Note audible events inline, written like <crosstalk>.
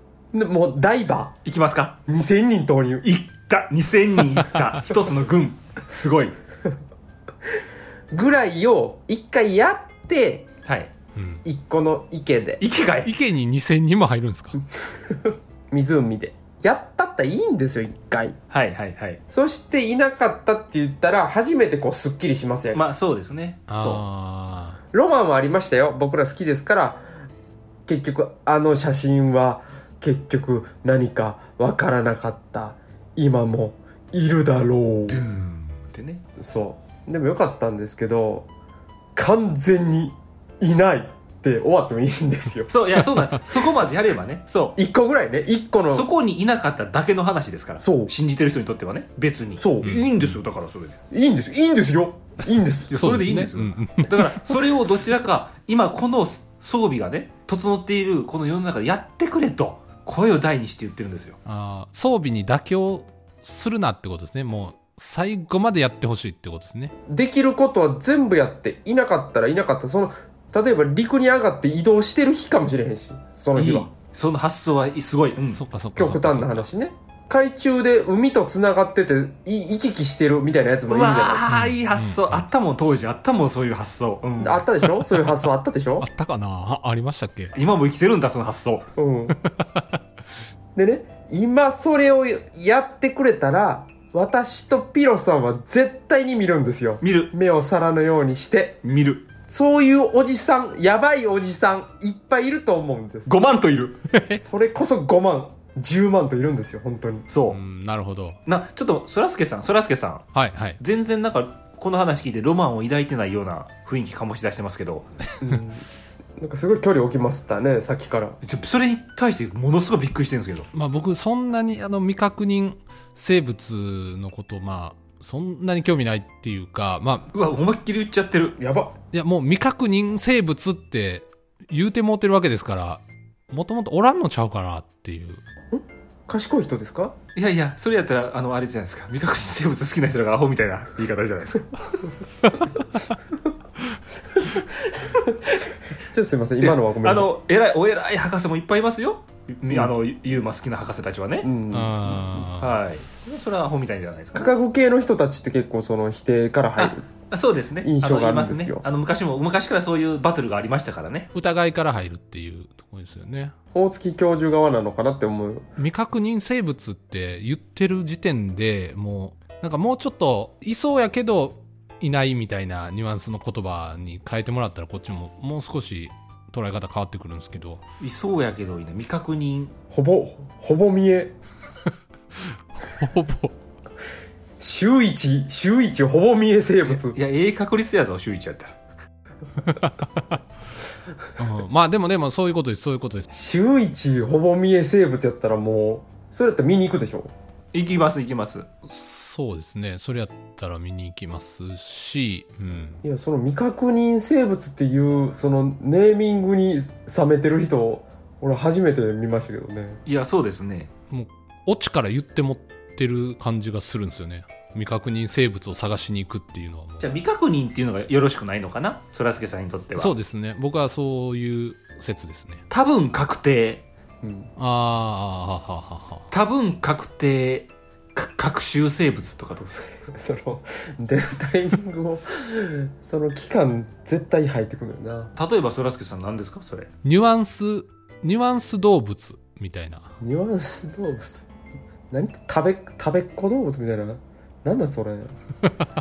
でもうダイバいきますか。ー2000人投入いった。2000人いった。一つの軍。すごい。ぐらいを一回やってはい。うん一個の池で池がい池に2000人も入るんですか湖でやったったらいいんですよ一回はいはいはい。そしていなかったって言ったら初めてこうすっきりしますやん、まあそうですね。そあロマンはありましたよ僕ら好きですから結局あの写真は結局何かわからなかった今もいるだろう。ドゥーンってね。うそうでもよかったんですけど完全にいないって終わってもいいんですよそう、いや、そう <laughs> なんそこまでやればね。そう。一個ぐらいね一個のそこにいなかっただけの話ですから。そう信じてる人にとってはね。別に。そういいんですよ、だからそれで。いいんですいいんですよいいんでいすやあそれでいいんですよ。だから、それをどちらか、今この装備がね、整っているこの世の中でやってくれと、声を大にして言ってるんですよ。あー装備に妥協するなってことですねもう最後までやってほしいってことですねできることは全部やっていなかったらいなかったその例えば陸に上がって移動してる日かもしれへんしそのい日いは。その発想はいいすごい。うんそっかそっかそっ極か端な話ね海中で海とつながっててい行き来してるみたいなやつもういいじゃないですわあいい発想、うんあったもん当時あったもんそういう発想、うんかあったでしょそういう発想あったでしょあったかなあありましたっけ今も生きてるんだその発想うんでね今それをやってくれたら私とピロさんは絶対に見るんですよ見る目を皿のようにして見るそういうおじさんやばいおじさんいっぱいいると思うんです5万といるそれこそ5万10万といるんですよ本当にそう、うんなるほどなちょっとそらすけさんそらすけさんはいはい全然なんかこの話聞いてロマンを抱いてないような雰囲気醸し出してますけどうんなんかすごい距離置きましたねさっきからちょそれに対してものすごいびっくりしてるんですけどまあ僕そんなにあの未確認生物のことまあそんなに興味ないっていうかまあうわ思いっきり言っちゃってるやばいやもう未確認生物って言うてもうてるわけですからもともとおらんのちゃうかなっていう賢い人ですかいやいやそれやったらあのあれじゃないですか味覚生物好きな人がアホみたい <laughs> な言い方じゃないですかちょっとすいません今のはごめんあなさいの偉いお偉い博士もいっぱいいますよ、あのユーマ好きな博士たちはね、うんあはいそれはアホみたいじゃないですか科学系の人たちって結構その否定から入るあそうですね印象があるんのいますですよね、あの昔も昔からそういうバトルがありましたからねー疑いから入るっていうところですよね大月教授側なのかなって思う未確認生物って言ってる時点でもうなんかもうちょっといそうやけどいないみたいなニュアンスの言葉に変えてもらったらこっちももう少し捉え方変わってくるんですけどいそうやけどいない未確認ほぼほぼ見えほぼ週一週一ほぼ見え生物いやええ確率やぞ周一やったらうんまあでもでもそういうことですそういうことです週一ほぼ見え生物やったらもうそれやったら見に行くでしょ行きます行きますそうですねそれやったら見に行きますし、うん、いやその未確認生物っていうそのネーミングに冷めてる人俺初めて見ましたけどねいやそうですねオチから言って持ってる感じがするんですよね未確認生物を探しに行くっていうのはもうじゃあ未確認っていうのがよろしくないのかなそらすけさんにとってはそうですね僕はそういう説ですね多分確定うんああはははは多分確定か学習生物とかどうですか <laughs> その出るタイミングをその期間絶対入ってくるよな例えばそらすけさん何ですかそれニュアンスニュアンス動物みたいなニュアンス動物何食べ食べっ子動物みたいななんだそれ